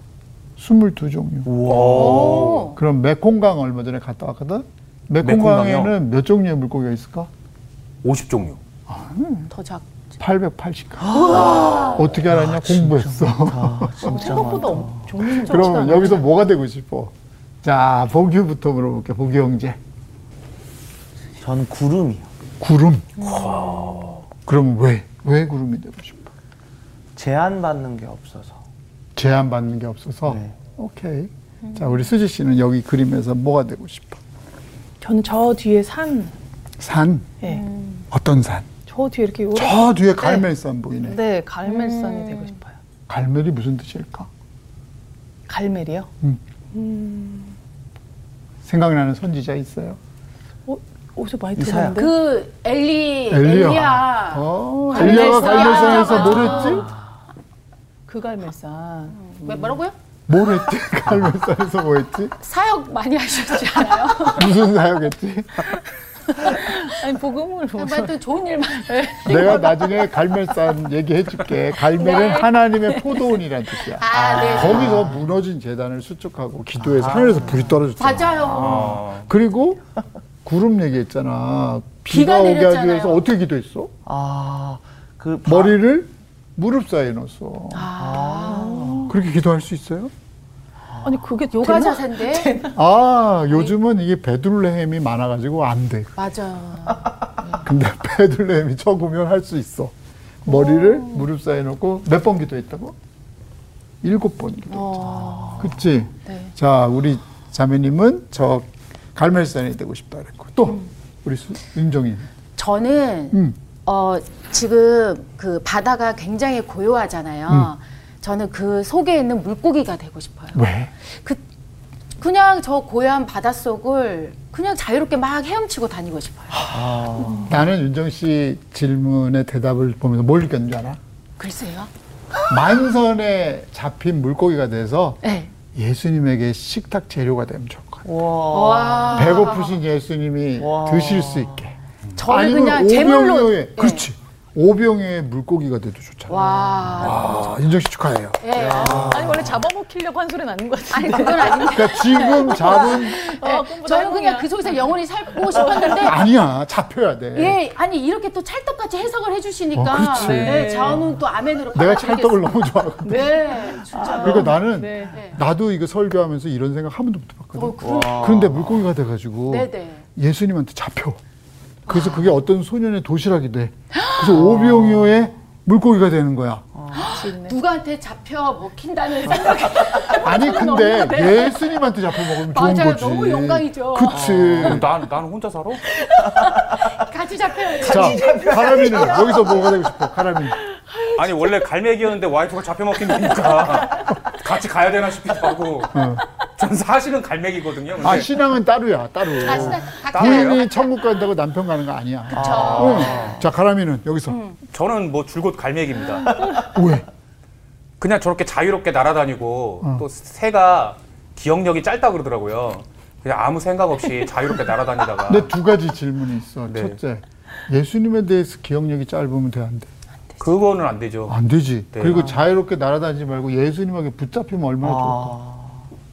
22종류. 어. 우와. 그럼 메콩강 얼마 전에 갔다 왔거든? 메콩강이요? 메콩강에는 몇 종류의 물고기가 있을까? 50종류. 더 작. 880. 어떻게 알았냐? 공부했어. 생각보다 엄- 종류는 적지도 그럼 않아요. 여기서 뭐가 되고 싶어? 자, 보규부터 물어볼게. 보규 형제. 전 구름이요. 구름. 그럼 왜? 왜 구름이 되고 싶어? 제한받는 게 없어서 제한받는 게 없어서. 네. 오케이. 음. 자, 우리 수지 씨는 여기 그림에서 뭐가 되고 싶어? 저는 저 뒤에 산, 산. 예, 음. 어떤 산? 저 뒤에 이렇게 요렇게 저 뒤에 갈멜산 보이네. 네, 갈멜산이 되고 싶어요. 갈멜이 무슨 뜻일까? 갈멜이요? 생각나는 선지자 있어요? 어, 어디서 많이 이사야. 들었는데? 그 엘리 엘리야. 엘리야. 아. 어, 갈멜산. 엘리야가 갈멜산에서 뭘 했지? 그 갈멜산. 왜 뭐라고요? 뭘 했지? 갈멜산에서 뭐 했지? 사역 많이 하셨지 않아요? 무슨 사역했지? 아니 복음을 보고 아무튼 좋은 일만. 내가 나중에 갈멜산 얘기해 줄게. 네. 갈멜은 하나님의 포도원이란 뜻이야. 아, 네. 거기서 무너진 재단을 수축하고 기도해서 하늘에서 불이 떨어졌잖아. 맞아요. 그리고 구름 얘기했잖아. 비가, 비가 오게 하기 내렸잖아요. 위해서 어떻게 기도했어? 아, 아그 머리를 무릎 사이에 넣었어. 아. 그렇게 기도할 수 있어요? 아니 그게 요가 되나? 자세인데. 아, 요즘은 이게 베들레헴이 많아가지고 안 돼. 맞아. 근데 베들레헴이 적으면 할 수 있어. 머리를 무릎 사이에 놓고 몇 번 기도했다고? 일곱 번 기도했잖아. 그치? 네. 자, 우리 자매님은 저 갈멜산이 되고 싶다 그랬고. 또, 음. 우리 수- 윤정인. 저는 음. 어, 지금 그 바다가 굉장히 고요하잖아요. 저는 그 속에 있는 물고기가 되고 싶어요. 왜? 그 그냥 저 고요한 바닷속을 그냥 자유롭게 막 헤엄치고 다니고 싶어요. 나는 윤정 씨 질문의 대답을 보면서 뭘 느꼈는 줄 알아? 글쎄요. 만선에 잡힌 물고기가 돼서 네. 예수님에게 식탁 재료가 되면 좋을 것 같아. 와 와. 배고프신 예수님이 와. 드실 수 있게. 저를 아니면 그냥 제물로. 예. 오병이어의- 예. 그렇지. 오병의 물고기가 돼도 좋잖아. 와. 아, 인정 씨 축하해요. 예. 아니 원래 잡아먹히려고 한 소리 나는 것 같아. 아니 그건 아닌데. 그러니까 지금 잡은 어, 예, 꿈보다 저는 그냥 행복이야. 그 속에서 영원히 살고 싶었는데 아니야 잡혀야 돼. 예, 아니 이렇게 또 찰떡같이 해석을 해주시니까 어, 네. 그렇지. 네, 자원은 또 아멘으로 내가 받아들이겠어요. 찰떡을 너무 좋아하거든. 네, 진짜. 그러니까 나는 네. 나도 이거 설교하면서 이런 생각 한 번도 못 어, 해봤거든. 그럼, 그런데 물고기가 돼가지고 네네. 아. 예수님한테 잡혀. 그래서 그게 어떤 소년의 도시락이 돼. 그래서 오병이어의 물고기가 되는 거야. 누구한테 잡혀 먹힌다는 생각이 아니 근데 예수님한테 잡혀 먹으면 좋은 맞아요. 거지. 너무 영광이죠. 그치. 그럼 난, 난 혼자 살아? 같이 잡혀요. 자, 가람이는 여기서 뭐가 되고 싶어? 가람이. 아니, 원래 갈매기였는데 와이프가 잡혀먹힌 거니까. 같이 가야 되나 싶기도 하고. 전 사실은 갈매기거든요. 근데 아 신앙은 따로야 따로. 아, 신앙 각자. 부인이 천국 간다고 남편 가는 거 아니야. 응. 자 가람이는 여기서 음. 저는 뭐 줄곧 갈매기입니다. 왜? 그냥 저렇게 자유롭게 날아다니고 또 새가 기억력이 짧다 그러더라고요. 그냥 아무 생각 없이 자유롭게 날아다니다가 근데 두 가지 질문이 있어. 네. 첫째, 예수님에 대해서 기억력이 짧으면 돼 안 돼? 그거는 안 되죠. 안 되지. 네. 그리고 아. 자유롭게 날아다니지 말고 예수님에게 붙잡히면 얼마나 좋을까?